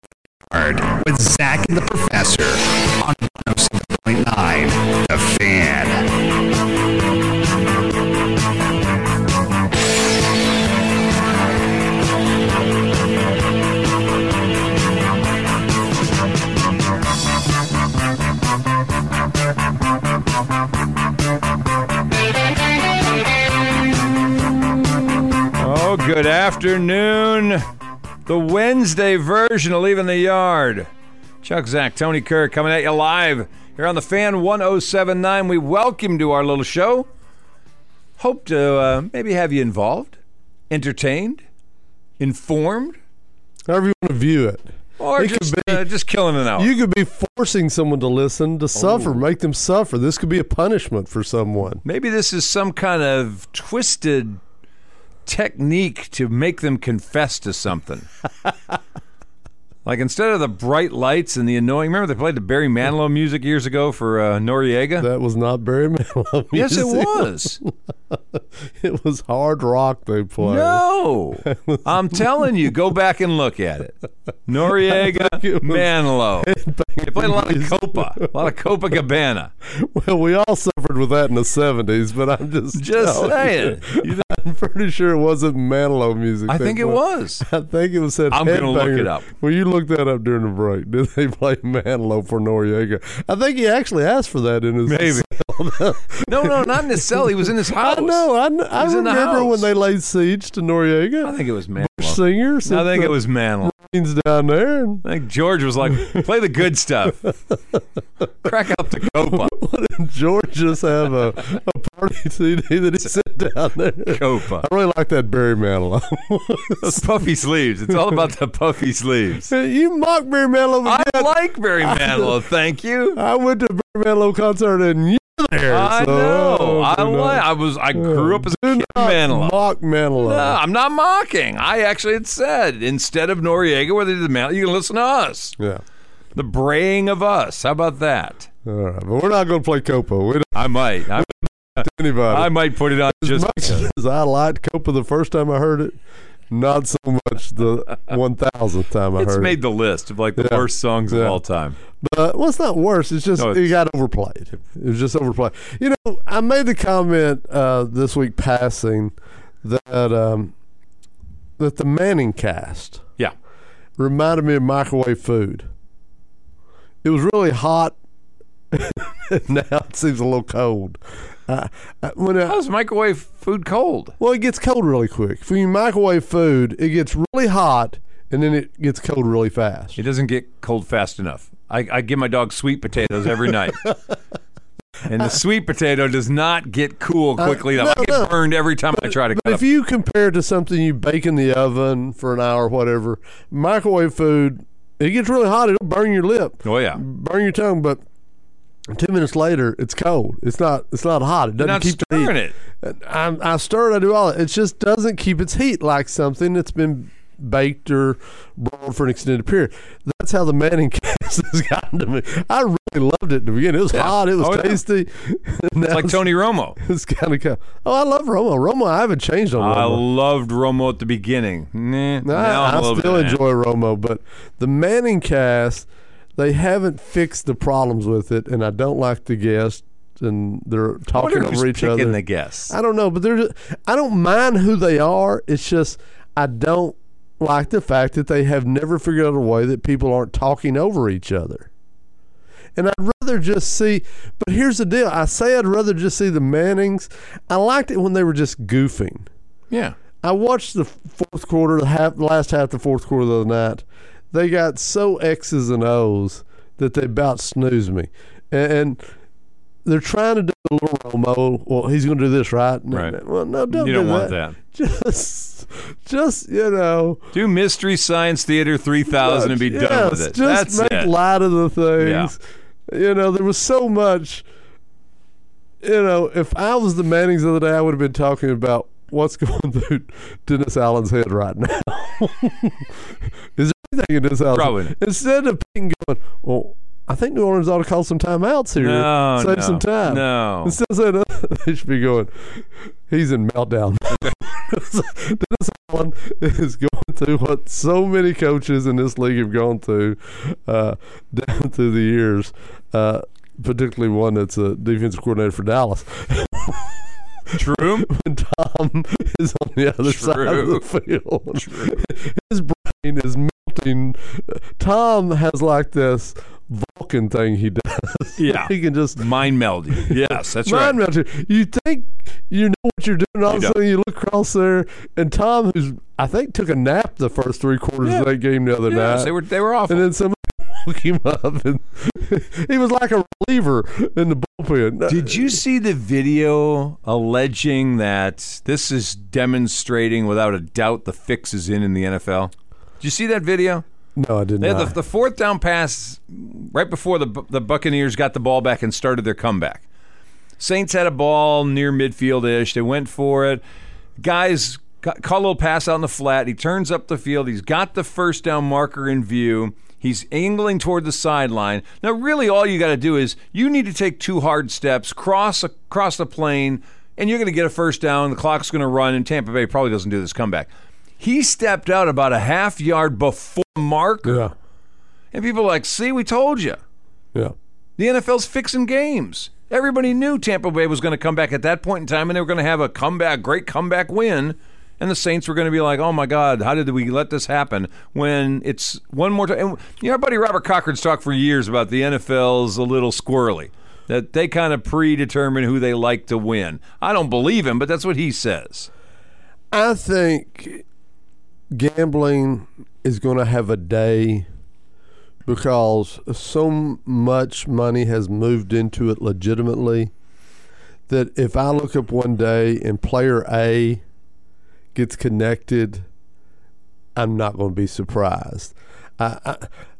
Hard with Zach and the Professor on 106.9 The Fan. Oh, good afternoon. The Wednesday version of Leaving the Yard. Chuck Zach, Tony Kerr coming at you live here on the Fan 1079. We welcome you to our little show. Hope to uh, maybe have you involved, entertained, informed, however you want to view it. or It could just, be- uh, just killing an hour. You could be forcing someone to listen, Oh. to suffer, make them suffer. This could be a punishment for someone. Maybe this is some kind of twisted technique to make them confess to something. like instead of the bright lights and the annoying, remember they played the Barry Manilow music years ago for uh, Noriega? That was not Barry Manilow. yes, it music. was. It was hard rock they played. no, I'm telling you, go back and look at it. Noriega, it was Manilow. They played a lot of Copa, a lot of Copacabana. Well, we all suffered with that in the seventies, but I'm just Just telling saying. you. I'm pretty sure it wasn't Manilow music. I they think it played. was. I think it was said. I'm gonna look Headbanger. it up. Well, you looked that up during the break. Did they play Manilow for Noriega? I think he actually asked for that in his Maybe. No, no, not in his cell. He was in his house. I know. I, kn- I He's in the remember house. when they laid siege to Noriega. I think it was Manilow. singers. I think it was Manilow. was down there. And I think George was like, play the good stuff. Crack out the copa. George just have a, a party CD that he sent down there. Copa. I really like that Barry Manilow. Those puffy sleeves. It's all about the puffy sleeves. you mock Barry Manilow I again. I, like Barry Manilow, thank you. went to a Barry Manilow concert and you there. I so, know. oh, I do not- like I was I grew up as a do kid not Manilow. Mock Manilow. No, I'm not mocking. I actually had said instead of Noriega, where they did the Manilow, you can listen to us. Yeah. The braying of us. How about that? All right. But we're not going to play Copa. We don't I might. I, anybody. I might put it on as just much as I liked Copa the first time I heard it, not so much the 1,000th time I it's heard it. made the list of like the Yeah. worst songs of Yeah. all time. But well, it's not worse. It's just No, it got overplayed. It was just overplayed. You know, I made the comment uh, this week passing that um, that the Manning cast Yeah. reminded me of microwave food. It was really hot. now it seems a little cold. Uh, uh, when I, How's microwave food cold? well, it gets cold really quick. When you microwave food, it gets really hot and then it gets cold really fast. It doesn't get cold fast enough. I, I give my dog sweet potatoes every night. And the sweet potato does not get cool quickly enough. I Uh, no, get no. burned every time I try to But cut up. if you compare it to something you bake in the oven for an hour, or whatever, microwave food, it gets really hot. It'll burn your lip, Oh yeah, burn your tongue, but ten minutes later, it's cold. It's not. It's not hot. It doesn't not keep the stirring heat. it. I, I stir it. I do all that. It just doesn't keep its heat like something that's been baked or broiled for an extended period. That's how the Manning cast has gotten to me. I really loved it in the beginning. It was hot. It was Oh, yeah. tasty. Now It's like Tony Romo. It's kind of cool. Oh, I love Romo. Romo, I haven't changed on I Romo. loved Romo at the beginning. Nah, No, now I'm I, a little I bit still mad. enjoy Romo, but the Manning cast, they haven't fixed the problems with it, and I don't like the guests, and they're I wonder talking who's over each picking other. the guests. I don't know, but they're just, I don't mind who they are. It's just I don't like the fact that they have never figured out a way that people aren't talking over each other. And I'd rather just see, but here's the deal. I say I'd rather just see the Mannings. I liked it when they were just goofing. Yeah, I watched the fourth quarter, the half, the last half, of the fourth quarter the other night. They got so X's and O's that they about snoozed me, and, and they're trying to do a little Romo. Well, he's going to do this, right? No, Right. no, Well, no, don't. you do don't want that. that. Just, just you know, Do Mystery Science Theater 3000 and be done with yes, it. Just That's make it. light of the things. You know, there was so much. You know, if I was the Mannings the other day, I would have been talking about what's going through Dennis Allen's head right now. Is there anything in Dennis Allen's Probably head? not. Instead of being going, well, I think New Orleans ought to call some timeouts here. No, Save no, some time. no. Instead of saying, uh, they should be going, he's in meltdown. Dennis Allen is going through what so many coaches in this league have gone through uh, down through the years, uh, particularly one that's a defensive coordinator for Dallas. True. when Tom is on the other side of the field. His brain is melting. Tom has like this Vulcan thing he does. Yeah. he can just Mind melding. Yes, that's mind right. melting. You think you know what you're doing, all of a You don't. sudden you look across there, and Tom, who's I think took a nap the first three quarters Yeah. of that game the other Yes, night, they were they were awful. and then somebody woke him up, and he was like a reliever in the bullpen. Did you see the video alleging that this is demonstrating without a doubt the fix is in in the NFL? Did you see that video? No, I did They had not. the, the fourth down pass right before the Bu- the Buccaneers got the ball back and started their comeback. Saints had a ball near midfield ish. They went for it. Guys ca- caught a little pass out in the flat. He turns up the field. He's got the first down marker in view. He's angling toward the sideline. Now, really, all you got to do is you need to take two hard steps, cross across the plane, and you're going to get a first down. The clock's going to run, and Tampa Bay probably doesn't do this comeback. He stepped out about a half yard before marker. yeah, And people are like, see, we told you. yeah. The NFL's fixing games. Everybody knew Tampa Bay was going to come back at that point in time and they were going to have a comeback, great comeback win. And the Saints were going to be like, oh my God, how did we let this happen when it's one more time? And, you know, our buddy Robert Cochran's talked for years about the NFL's a little squirrely, that they kind of predetermine who they like to win. I don't believe him, but that's what he says. I think gambling is going to have a day because so much money has moved into it legitimately that if I look up one day and player A gets connected, I'm not going to be surprised. I, I,